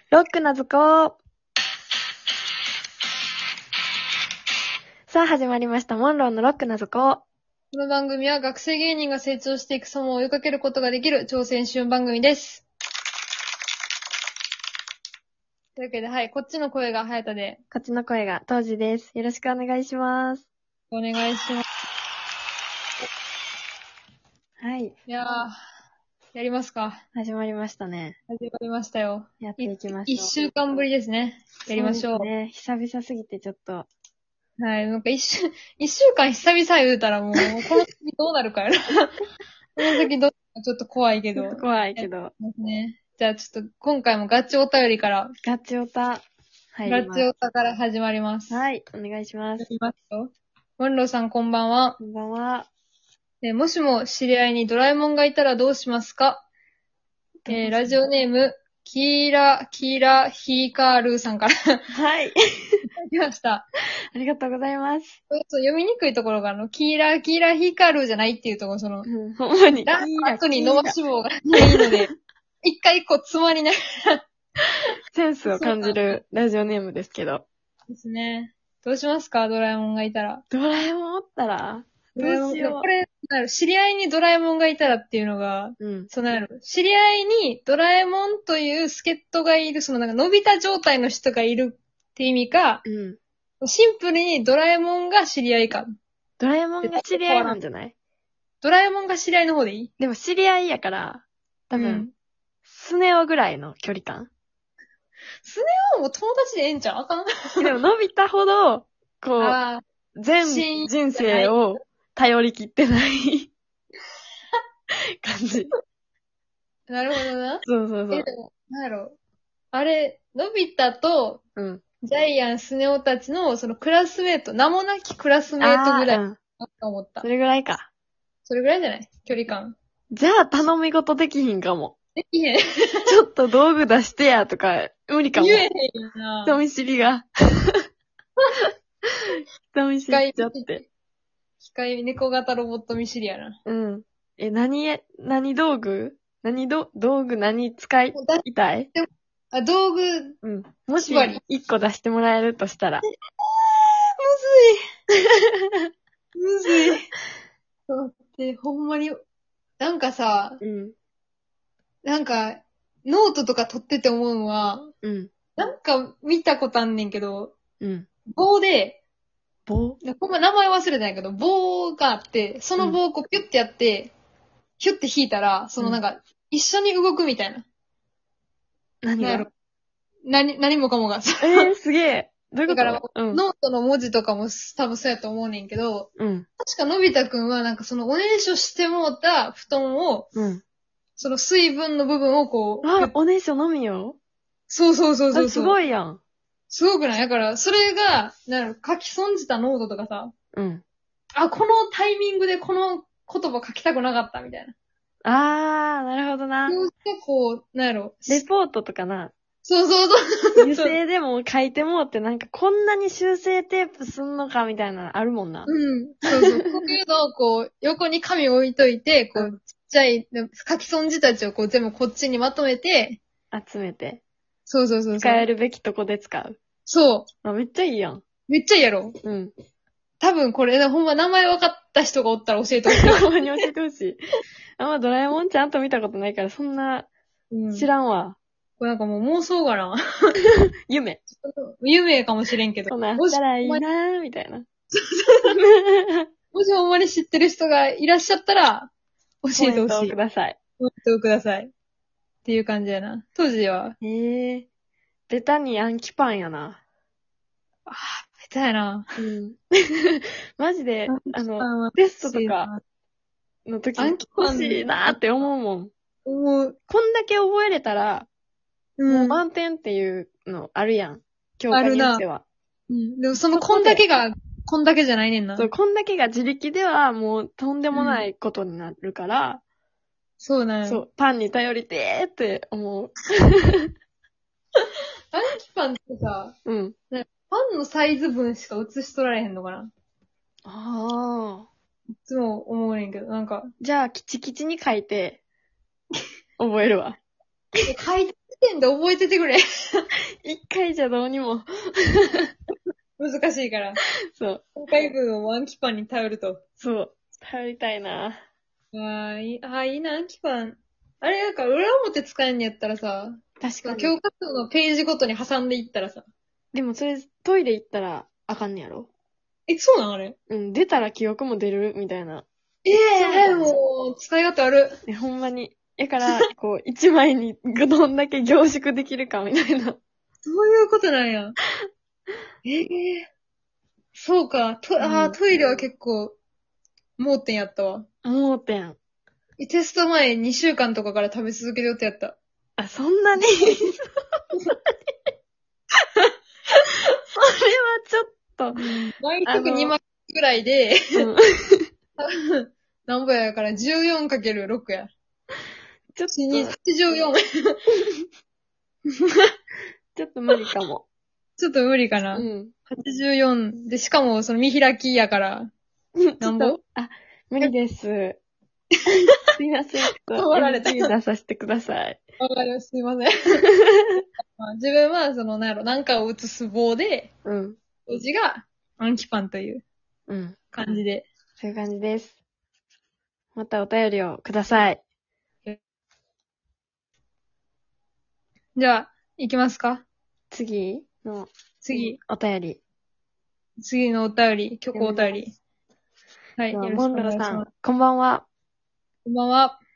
ロックな図工。さあ、始まりました。モンローのロックな図工。この番組は学生芸人が成長していく様を追いかけることができる挑戦春番組です。というわけで、はい、こっちの声が早田で、こっちの声が当時です。よろしくお願いします。お願いします。はい。いやー、やりますか。始まりましたね。始まりましたよ。やっていきましょう。一週間ぶりですね。やりましょう。そうですね。久々すぎてちょっと。はい、なんか一週、一週間久々言うたらもう、この先どうなるかやな。こ の先どうなるかちょっと怖いけちどょっ。と怖いけど。ね。じゃあちょっと今回もガチお便りから、ガチオタ。入ガりますチオタから始まります。い。はい。お願いします。きますよ。モンローさんこんばんは。こんばんは。えーもしも知り合いにドラえもんがいたらどうしますかえーラジオネーム、キーラ、キーラ、ヒーカールーさんからいはい。ただきました。ありがとうございます。ちょっと読みにくいところが、あの、キーラ、キーラ、ヒーカールーじゃないっていうところ、そのう、ん、ほんまに。ラの後に伸ばし棒がないので、一回一個詰まりないセンスを感じるラジオネームですけど。ですね。どうしますかドラえもんがいたら。ドラえもんおったらどうしよこれ、なんやろ知り合いにドラえもんがいたらっていうのが、う。うん。そのなんやろ知り合いにドラえもんという助っ人がいる、そのなんか伸びた状態の人がいるって意味か、うん。シンプルにドラえもんが知り合いか。ドラえもんが知り合いなんじゃないドラえもんが知り合いの方でいいでも知り合いやから、多分、うんスネ夫ぐらいの距離感。でももう友達でええんちゃうあかん。でも伸びたほど、こう、ああ、全人生を頼り切ってない感じ。なるほどな。そうそうそえ、う。でも、なんやろあれ、のび太とうん。ジャイアン、スネ夫たちのそのクラスメイト、名もなきクラスメイトぐらいだあーうんと思ったそ。れぐらいか。それぐらいじゃない距離感。じゃあ頼み事できひんかも。できへん。ちょっと道具出してやとか、無理かも。言えへんよな。人見知 りが。人見知りしちゃって。機械猫型ロボット見知りやな。うん。え、何、何道具何ど、道具何使いだたいあ、道具、むずい。うん。もし縛り、一個出してもらえるとしたら。むずい。そうって、ほんまに、なんかさ、うん。なんか、ノートとか取ってて思うのは、うん。なんか見たことあんねんけど、うん。棒で、棒ほんま名前忘れたんやけど、棒があって、その棒をこうピュッてやって、ヒュッて引いたら、そのなんか、一緒に動くみたいな。何なんやがろ。何、何もかもが。えー、すげえ。どういうことだからうん。ノートの文字とかも多分そうやと思うねんけど、うん。確かのび太くんはなんかそのおねしょしてもうた布団を、うん。その水分の部分をこう、あ、おねしょのみよ。そうそうそうそうそう。あ、すご。いやん。すごくないだから、それが、なる書き損じたノートとかさ、うん。あ、このタイミングでこの言葉書きたくなかったみたいな。あー、なるほどな。そうしてこう、なんやろ。レポートとかな。そうそうそう。油性でも書いてもうってなんかこんなに修正テープすんのかみたいなのあるもんな。うん。そうそう。こういうのをこう、横に紙置いといて、こうう、ちっちゃい、書き損じたちをこう全部こっちにまとめて、集めて。そうそうそうそう。使えるべきとこで使う。そあ、めっちゃいいやん。う。めっちゃいいやろ。 うん。多分これ、ほんま名前分かった人がおったら教えて ほしい。ほんまに教えてほしい。あんまドラえもんちゃんと見たことないから、そんな知知らん。らんわ。これなんかもう妄想がな。夢。有名かもしれんけど。こんなんあもっしたらいいほんまになーみたいな。もしほんまに知ってる人がいらっしゃったら、教 コえてメンほトしをい。コください。メントをください。っていう感じやな。当時は、えー。ベタにヤンキパンやな。下手やな。うん。 マジで、あの、の、テストとかの時ヤにンキパ欲ンしいなーって思うもん。思う。こんだけ覚えれたら、うん。満点っていうのあるやん。教科によっては。うんでもそのこんだけが、こんだけじゃないねんなそ。う、こんだけが自力ではもうとんでもないことになるから、そうなんそよ。う、パンに頼りてーって思う。アンキパンってさ、うん。パンのサイズ分しか写し取られへんのかな。ああ。いつも思うねんけど、なんか、じゃあ、キチキチに書いて、覚えるわ。書いて点で覚えててくれ。 一回じゃどうにも。難しいから。そう。今回分をアンキパンに頼ると。そう。頼りたいな。わあ、いい、ああ、いいな、アンキパン。あれ、なんか裏表使えんのやったらさ、確かに。教科書のページごとに挟んでいったらさ。でもそれ、トイレ行ったらあかんねやろ。え、そうなんあれうん、出たら記憶も出るみたいな。えええもう、使い勝手ある。ね、ほんまに。やから、こう、一枚にどんだけ凝縮できるかみたいな。そういうことなんや。ええそうか。と、あうあ、んトイレは結構、盲点やったわ。盲点。えテスト前2週間とかから食べ続ける予定やった。あ、そんなにそんなにそれは毎あの食2万ぐらいで、ちょっと、うんなんぼやから 14×6 や。ちょっと、 84。ちょっと無理かも。ちょっと無理かうな。ん。 84。で、しかもその見開きやから。なんぼちょっとあ、無理です。すいません。断られた NG 出させてください。わかります。すい ません。まあ自分は、その、なんやろ、なんかを打つす棒で、うん。おじが、アンキパンといううん。感じで。そういう感じです。またお便りをください。じゃあ、行きますか次の次、お便り。次のお便り、曲お便り。はい、でよろはしくモおンロ願いーしさますん。、こんばんは。こんばんは。